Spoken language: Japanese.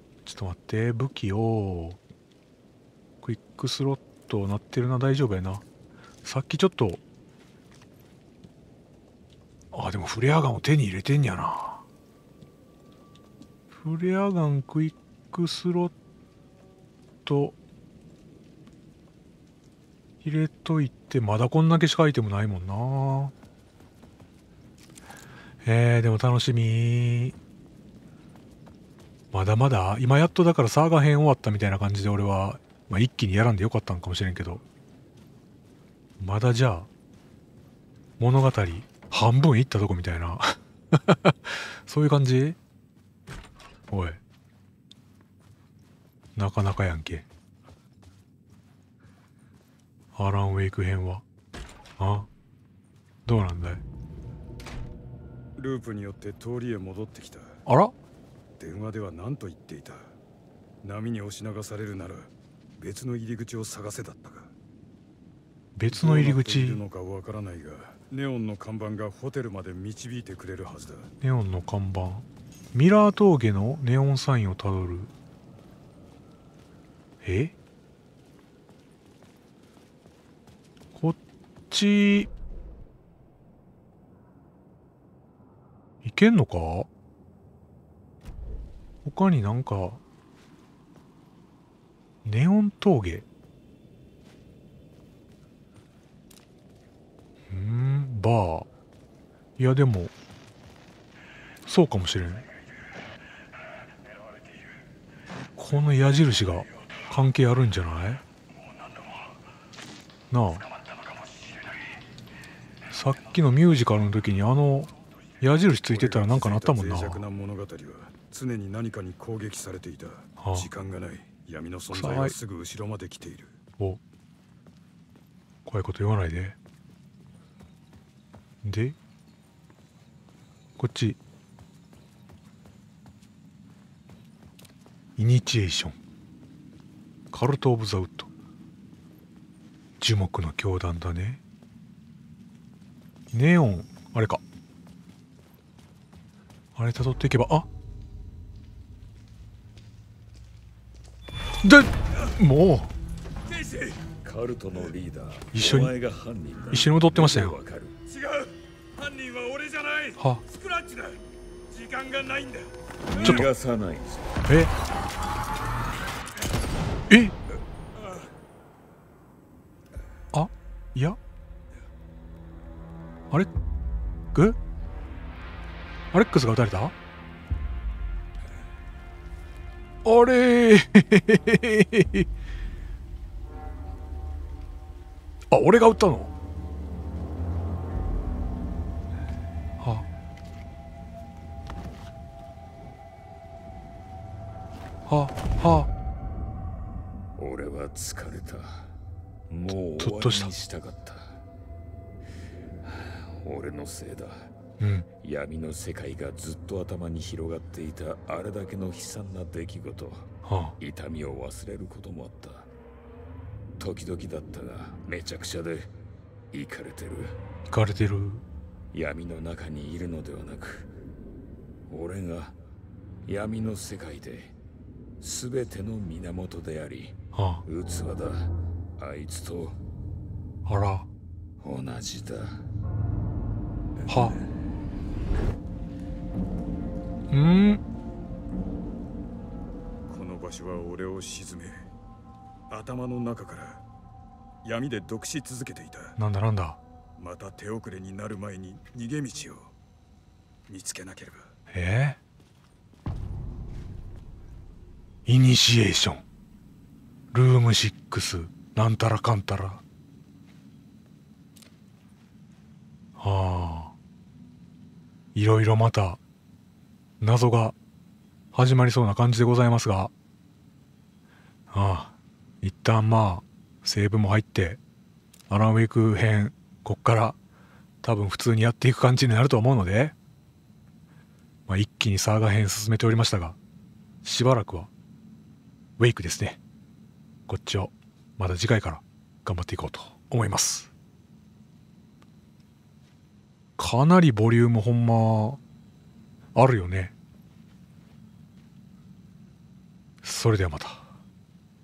ちょっと待って武器を。クイックスロットなってるな大丈夫やな。さっきちょっとあでもフレアガンを手に入れてんやな。フレアガンクイックスロット入れといてまだこんだけしかアイテムないもんな。えー、でも楽しみ。まだまだ今やっとだからサーガ編終わったみたいな感じで俺は、まあ、一気にやらんでよかったんかもしれんけどまだじゃあ物語半分いったとこみたいな。そういう感じ？おい。なかなかやんけ。アランウェイク編は。あ？どうなんだい？ループによって通りへ戻ってきた。あら？電話では何と言っていた。波に押し流されるなら別の入り口を探せだったか。別の入りどうなってい口るのかわからないがネオンの看板がホテルまで導いてくれるはずだ。ネオンの看板。ミラー峠のネオンサインをたどる。え？こっち？いけんのか？他になんかネオン峠うーんバー。いやでもそうかもしれんこの矢印が関係あるんじゃない？なあ。さっきのミュージカルの時にあの矢印ついてたらなんかなったもんな。脆弱な物語は常に何かに攻撃されていた、はあ。時間がない闇の存在はすぐ後ろまで来ている。お。怖いこと言わないで。でこっち。イニチエーションカルト・オブ・ザ・ウッド樹木の教団だね。ネオンあれか。あれ辿っていけばあでもカルトのリーダー。一緒に。一緒に踊ってましたよ。違う。犯人は俺じゃない。は。スクラッチだ。時間がないんだ。ちょっと。え？え？あ？いや？あれ？え？アレックスが撃たれた？あれー。あ俺が撃ったの？は。はは。俺は疲れた。もう終わりにしたかった。俺のせいだうん。闇の世界がずっと頭に広がっていたあれだけの悲惨な出来事。は痛みを忘れることもあった。時々だったがめちゃくちゃでイかれてる。あ行かれてる。闇の中にいるのではなく俺が闇の世界で全ての源でありは器だ。あいつとああら。同じだ。はうん。この場所は俺を沈め頭の中から闇で毒し続けていた。なんだなんだ。また手遅れになる前に逃げ道を見つけなければ。え？イニシエーション。ルーム6なんたらかんたら。はあ。いろいろまた謎が始まりそうな感じでございますが。ああ一旦まあセーブも入ってアランウェイク編こっから多分普通にやっていく感じになると思うのでまあ、一気にサーガ編進めておりましたがしばらくはウェイクですね。こっちをまた次回から頑張っていこうと思います。かなりボリュームほんまあるよね。それではまた。